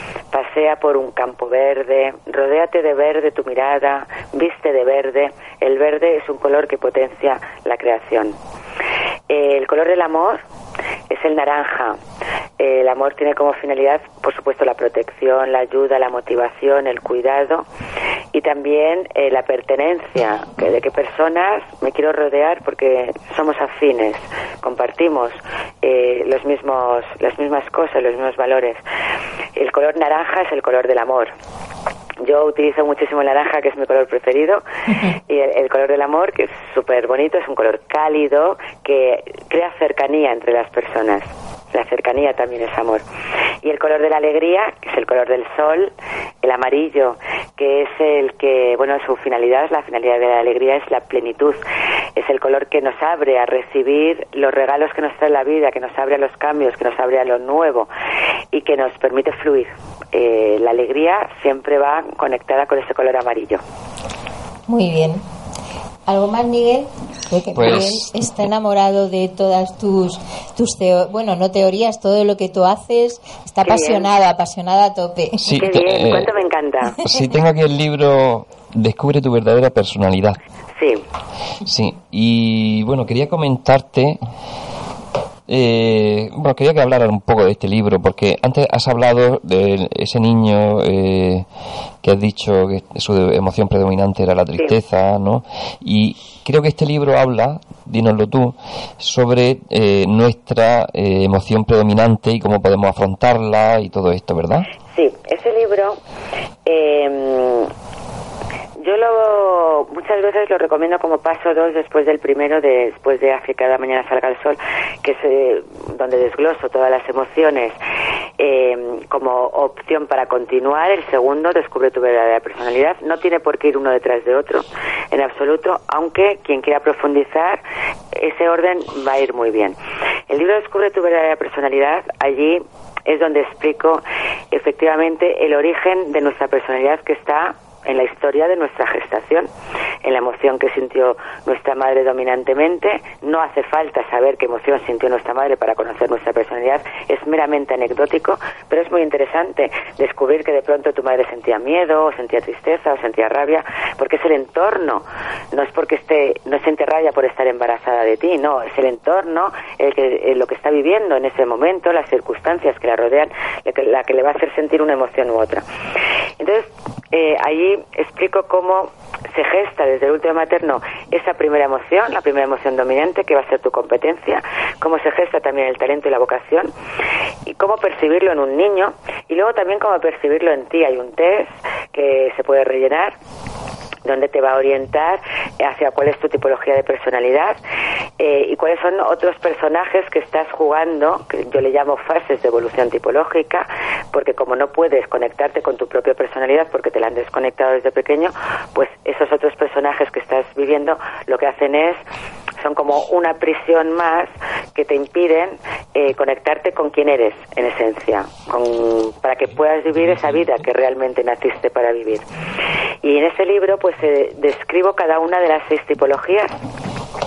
pasea por un campo verde, rodéate de verde tu mirada, viste de verde. El verde es un color que potencia la creación. El color del amor es el naranja. El amor tiene como finalidad, por supuesto, la protección, la ayuda, la motivación, el cuidado y también eh, la pertenencia, de qué personas me quiero rodear porque somos afines, compartimos eh, los mismos, las mismas cosas, los mismos valores. El color naranja es el color del amor. Yo utilizo muchísimo el naranja, que es mi color preferido, y el, color del amor, que es súper bonito, es un color cálido, que crea cercanía entre las personas. La cercanía también es amor. Y el color de la alegría, que es el color del sol, el amarillo, que es el que, bueno, su finalidad, la finalidad de la alegría es la plenitud. Es el color que nos abre a recibir los regalos que nos trae la vida, que nos abre a los cambios, que nos abre a lo nuevo y que nos permite fluir. Eh, la alegría siempre va conectada con ese color amarillo. Muy bien. ¿Algo más, Miguel? Porque pues, Miguel está enamorado de todas tus, tus bueno, no teorías, todo lo que tú haces. Está apasionada, apasionada a tope. Sí, Qué bien, eh, cuánto me encanta. Sí, tengo aquí el libro Descubre tu verdadera personalidad. Sí. Sí, y bueno, quería comentarte eh, bueno, quería que hablara un poco de este libro, porque antes has hablado de ese niño eh, que has dicho que su emoción predominante era la tristeza, ¿no? Y creo que este libro habla, dínoslo tú, sobre eh, nuestra eh, emoción predominante y cómo podemos afrontarla y todo esto, ¿verdad? Sí, ese libro eh, yo lo, muchas veces lo recomiendo como paso dos después del primero, después de Hacia cada mañana salga el sol, que es eh, donde desgloso todas las emociones eh, como opción para continuar. El segundo, descubre tu verdadera personalidad. No tiene por qué ir uno detrás de otro, en absoluto, aunque quien quiera profundizar, ese orden va a ir muy bien. El libro Descubre tu verdadera personalidad, allí es donde explico efectivamente el origen de nuestra personalidad que está en la historia de nuestra gestación, en la emoción que sintió nuestra madre dominantemente. No hace falta saber qué emoción sintió nuestra madre para conocer nuestra personalidad, es meramente anecdótico, pero es muy interesante descubrir que de pronto tu madre sentía miedo, o sentía tristeza, o sentía rabia, porque es el entorno, no es porque esté, no siente rabia por estar embarazada de ti, no, es el entorno el que, lo que está viviendo en ese momento, las circunstancias que la rodean, la la que le va a hacer sentir una emoción u otra. Entonces, eh, ahí explico cómo se gesta desde el último materno esa primera emoción, la primera emoción dominante que va a ser tu competencia, cómo se gesta también el talento y la vocación y cómo percibirlo en un niño y luego también cómo percibirlo en ti. Hay un test que se puede rellenar donde te va a orientar hacia cuál es tu tipología de personalidad eh, y cuáles son otros personajes que estás jugando, que yo le llamo fases de evolución tipológica, porque como no puedes conectarte con tu propia personalidad porque te la han desconectado desde pequeño, pues esos otros personajes que estás viviendo lo que hacen es son como una prisión más que te impiden eh, conectarte con quien eres en esencia, para que puedas vivir esa vida que realmente naciste para vivir. Y en ese libro pues eh, describo cada una de las seis tipologías